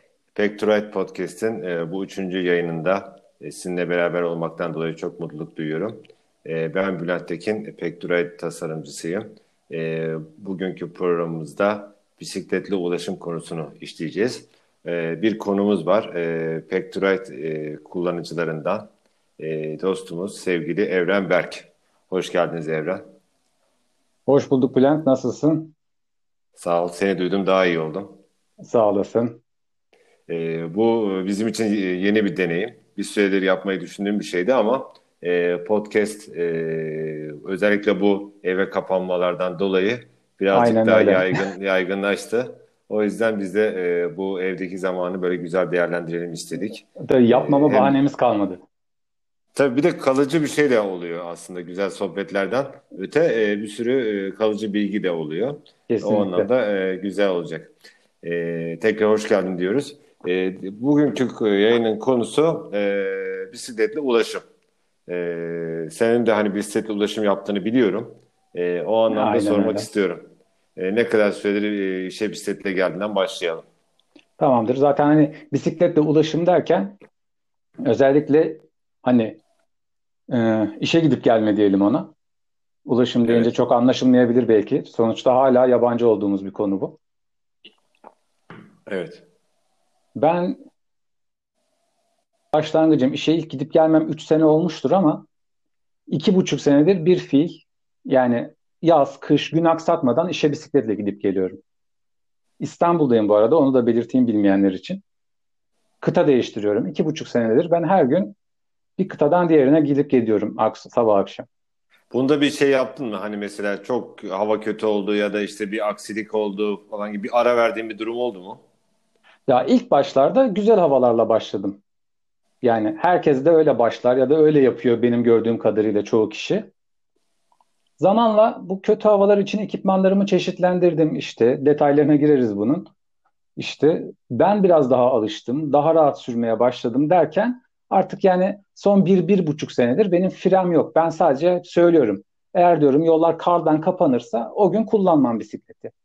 Pek Podcast'in e, bu üçüncü yayınında e, sizinle beraber olmaktan dolayı çok mutluluk duyuyorum. E, ben Bülent Tekin, Pek tasarımcısıyım. E, bugünkü programımızda bisikletli ulaşım konusunu işleyeceğiz. E, bir konumuz var. E, Pek e, kullanıcılarından e, dostumuz sevgili Evren Berk. Hoş geldiniz Evren. Hoş bulduk Bülent. Nasılsın? Sağ ol. Seni duydum daha iyi oldum. Sağ olasın. E, bu bizim için yeni bir deneyim. Bir süredir yapmayı düşündüğüm bir şeydi ama e, podcast e, özellikle bu eve kapanmalardan dolayı birazcık Aynen daha öyle. yaygın yaygınlaştı. O yüzden biz de e, bu evdeki zamanı böyle güzel değerlendirelim istedik. Tabii yapmama ee, bahanemiz kalmadı. Tabii bir de kalıcı bir şey de oluyor aslında güzel sohbetlerden öte e, bir sürü e, kalıcı bilgi de oluyor. Kesinlikle. O anlamda e, güzel olacak. E, tekrar hoş geldin diyoruz. E, bugünkü yayının konusu e, bisikletli ulaşım. E, senin de hani bisikletli ulaşım yaptığını biliyorum. E, o anlamda Aynen sormak öyle. istiyorum. E, ne kadar süredir e, işe bisikletle geldiğinden başlayalım. Tamamdır. Zaten hani bisikletle ulaşım derken özellikle hani e, işe gidip gelme diyelim ona. Ulaşım deyince evet. çok anlaşılmayabilir belki. Sonuçta hala yabancı olduğumuz bir konu bu. Evet. Ben başlangıcım işe ilk gidip gelmem 3 sene olmuştur ama iki buçuk senedir bir fiil yani yaz, kış, gün aksatmadan işe bisikletle gidip geliyorum. İstanbul'dayım bu arada onu da belirteyim bilmeyenler için. Kıta değiştiriyorum. iki buçuk senedir ben her gün bir kıtadan diğerine gidip geliyorum sabah akşam. Bunda bir şey yaptın mı? Hani mesela çok hava kötü oldu ya da işte bir aksilik oldu falan gibi bir ara verdiğin bir durum oldu mu? Ya ilk başlarda güzel havalarla başladım. Yani herkes de öyle başlar ya da öyle yapıyor benim gördüğüm kadarıyla çoğu kişi. Zamanla bu kötü havalar için ekipmanlarımı çeşitlendirdim işte. Detaylarına gireriz bunun. İşte ben biraz daha alıştım, daha rahat sürmeye başladım derken artık yani son bir, bir buçuk senedir benim frem yok. Ben sadece söylüyorum. Eğer diyorum yollar kardan kapanırsa o gün kullanmam bisikleti.